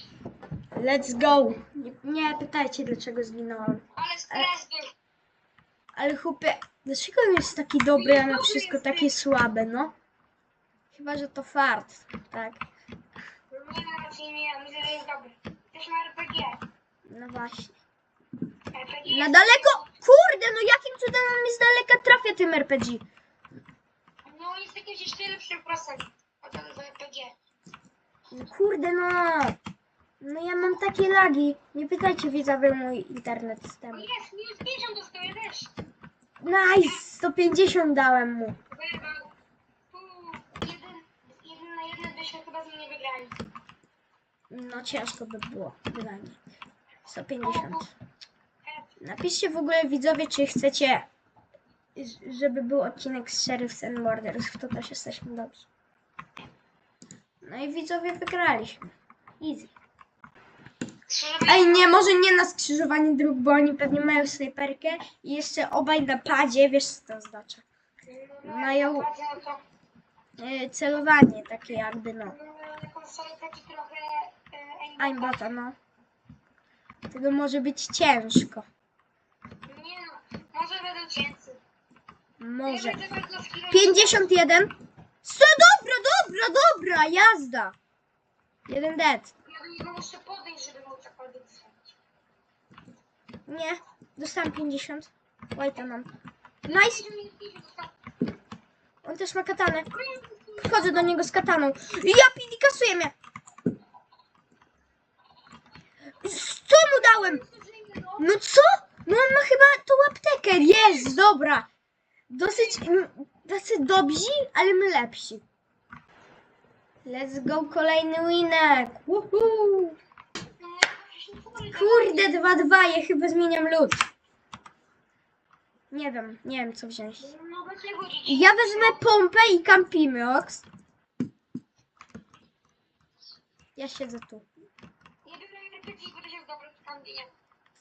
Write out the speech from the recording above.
Let's go. Nie, nie pytajcie, dlaczego zginąłem. Ale stres. Ale chłopie, dlaczego on jest taki dobry, a na wszystko takie słabe, no? Chyba, że to fart. Tak. Nie ma raczej nie, myślę, że jest dobry. Też ma RPG. No właśnie. RPG Na jest- daleko? Kurde, no jakim cudem on mi z daleka trafia tym RPG? No jest jakimś jeszcze lepszym. A to jest RPG. No Kurde, no. No ja mam takie lagi. Nie pytajcie widzowie mój internet z O temu. jest, minus 50 dostał, ja też. Nice! 150 dałem mu. Jeden, jeden na jeden byśmy chyba z nim nie wygrali. No ciężko by było, wydanie. 150. E, Napiszcie w ogóle widzowie, czy chcecie, ż- żeby był odcinek z Sheriffs and Murderers. W to też jesteśmy dobrzy. No i widzowie wygraliśmy. Easy. Ej, nie, może nie na skrzyżowaniu dróg, bo oni pewnie mają snajperkę i jeszcze obaj na padzie, wiesz co to znaczy. Mają- E, celowanie takie jakby, no. Aimbota, no. Tego może być ciężko. Nie no, może będą cięcy. Może. Ja będę bardzo skillem- 51. Co, dobra, dobra, dobra, jazda. Jeden dead. Niego muszę podejść, żeby mógł cokolwiek zrobić. Nie, dostałem 50. Oj, tam mam. Nice, on też ma katanę. Wchodzę do niego z kataną. Ja pidi kasuje mnie. Co mu dałem? No co? No on ma chyba tą aptekę. Jest, dobra. Dosyć, mm, tacy dobrzy, ale my lepsi. Let's go, kolejny winek. Woohoo. Kurde, 2-2, ja chyba zmieniam lód. Nie wiem, nie wiem co wziąć. Ja wezmę pompę i kampimy, oks. Ja siedzę tu.